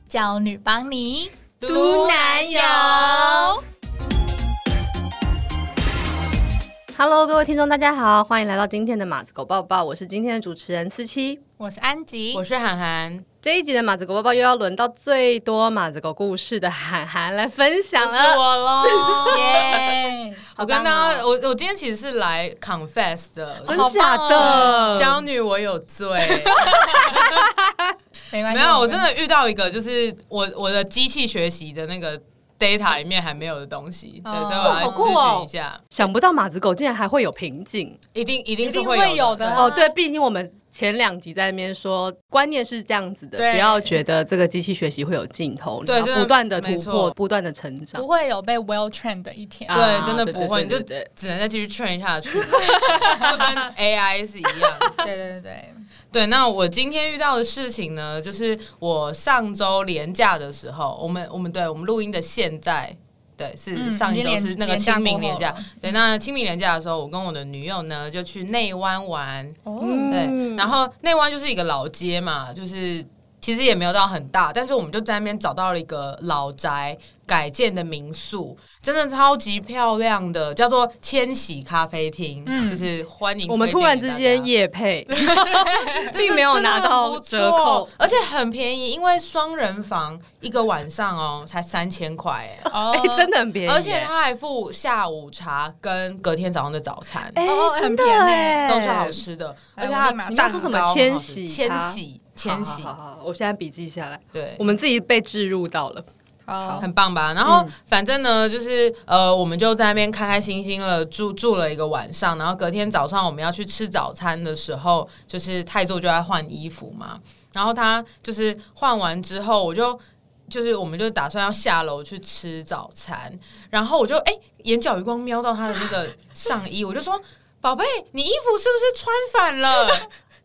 教女帮你嘟男友 Hello，各位听众，大家好，欢迎来到今天的马子狗抱抱，我是今天的主持人思琪。我是安吉，我是涵涵，这一集的马子狗抱抱又要轮到最多马子狗故事的涵涵来分享是了。我喽。耶！我好跟棒大哦家，我我今天其实是来 confess 的，真好棒假哦的？娇女我有罪，没关没系，有，我们真的遇到一个就是我我的机器学习的那个 data 里面还没有的东西，对，哦所以我来好酷哦咨询一下，想不到马子狗竟然还会有瓶颈一定一定一是定会会有的啊哦！对，毕竟我们前两集在那边说观念是这样子的，对不要觉得这个机器学习会有尽头，对你真要的不断的没突错破，不断的成长不。会有被 well trained 的一天啊。对，真的对对不会，对你就对对只能再继续 train 下去，就 跟 AI 是一样。对对对对，对，那我今天遇到的事情呢，就是我上周连假的时候，我们我们对我们录音的现在。对，是嗯上一周已经是那个连假清明过后连假了。嗯对，那清明连假的时候，我跟我的女友呢就去内湾玩。哦，对，嗯然后内湾就是一个老街嘛，就是其实也没有到很大，但是我们就在那边找到了一个老宅改建的民宿，真的超级漂亮的，叫做千禧咖啡厅，嗯就是欢迎我们突推荐然给之大间家夜配，并没有拿到折扣，，而且很便宜，因为双人房一个晚上哦才三千块哎。哦哎、真的很便宜耶，而且他还附下午茶跟隔天早上的早餐，哎、哦真很的便宜哎都是好。吃的。而且哎他我立马你蛋要糕说什么很好吃千禧千它禧千禧好，好好好，我现在笔记下来，对我，们自己被置入到了。好，很棒吧？然后嗯反正呢，就是呃，我们就在那边开开心心了住住了一个晚上，然后隔天早上我们要去吃早餐的时候，就是泰座就在换衣服嘛，然后他就是换完之后，我就就是我们就打算要下楼去吃早餐，然后我就哎、眼角余光瞄到他的那个上衣，我就说宝贝，你衣服是不是穿反 了？